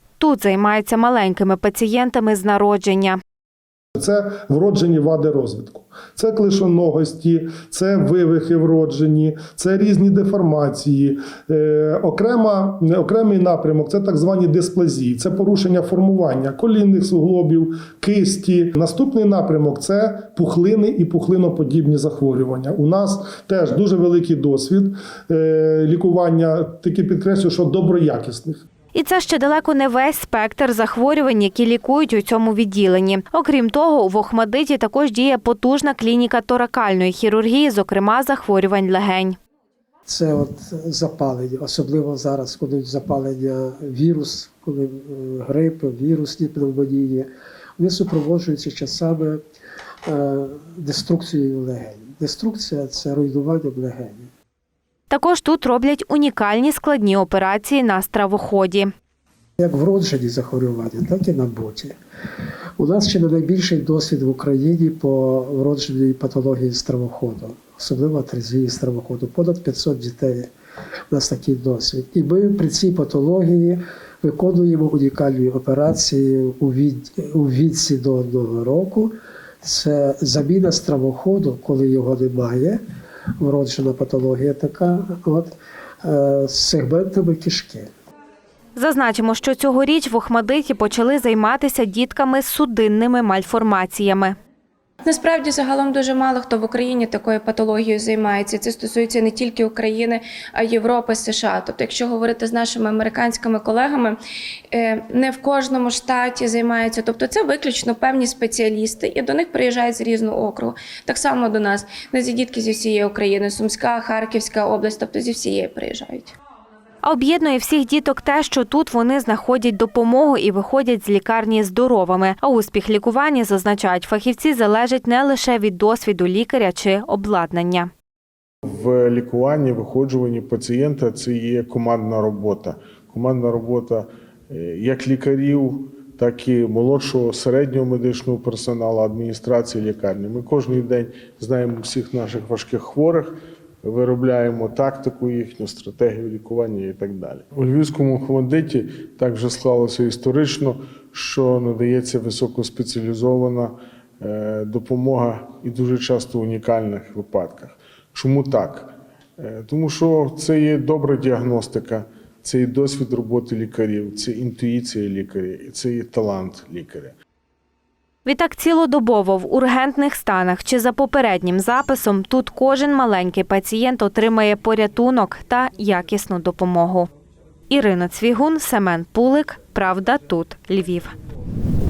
Тут займаються маленькими пацієнтами з народження. Це вроджені вади розвитку, це клишоногості, це вивихи вроджені, це різні деформації. Е, окрема, окремий напрямок це так звані дисплазії, це порушення формування колінних суглобів, кисті. Наступний напрямок це пухлини і пухлиноподібні захворювання. У нас теж дуже великий досвід е, лікування, тільки підкреслюю, що доброякісних. І це ще далеко не весь спектр захворювань, які лікують у цьому відділенні. Окрім того, в Охмадиті також діє потужна клініка торакальної хірургії, зокрема захворювань легень. Це от запалення, особливо зараз, коли запалення вірус, коли е, грип, вірусні пневмонії, вони супроводжуються часами е, деструкцією легень. Деструкція це руйнування легень. Також тут роблять унікальні складні операції на стравоході. Як вроджені захворювання, так і на боті. У нас ще не найбільший досвід в Україні по вродженій патології стравоходу, особливо атрезії стравоходу. Понад 500 дітей у нас такий досвід. І ми при цій патології виконуємо унікальні операції у, віці до одного року. Це заміна стравоходу, коли його немає, вроджена патологія така, от, е, з сегментами кишки. Зазначимо, що цьогоріч в Охмадиті почали займатися дітками з судинними мальформаціями. Насправді загалом дуже мало хто в Україні такою патологією займається. Це стосується не тільки України, а й Європи, США. Тобто, якщо говорити з нашими американськими колегами, е, не в кожному штаті займаються. Тобто, це виключно певні спеціалісти, і до них приїжджають з різного округу. Так само до нас не зі дітки зі всієї України, Сумська, Харківська область, тобто зі всієї приїжджають. А об'єднує всіх діток те, що тут вони знаходять допомогу і виходять з лікарні здоровими. А успіх лікування, зазначають фахівці, залежить не лише від досвіду лікаря чи обладнання. В лікуванні, виходжуванні пацієнта це є командна робота. Командна робота е, як лікарів, так і молодшого середнього медичного персоналу, адміністрації лікарні. Ми кожен день знаємо всіх наших важких хворих, виробляємо тактику їхню, стратегію лікування і так далі. У Львівському хвандиті так вже склалося історично, що надається високоспеціалізована е, допомога і дуже часто в унікальних випадках. Чому так? Е, Тому що це є добра діагностика, це є досвід роботи лікарів, це інтуїція лікаря, і це є талант лікаря. Відтак цілодобово в ургентних станах чи за попереднім записом тут кожен маленький пацієнт отримає порятунок та якісну допомогу. Ірина Цвігун, Семен Пулик. Правда, тут Львів.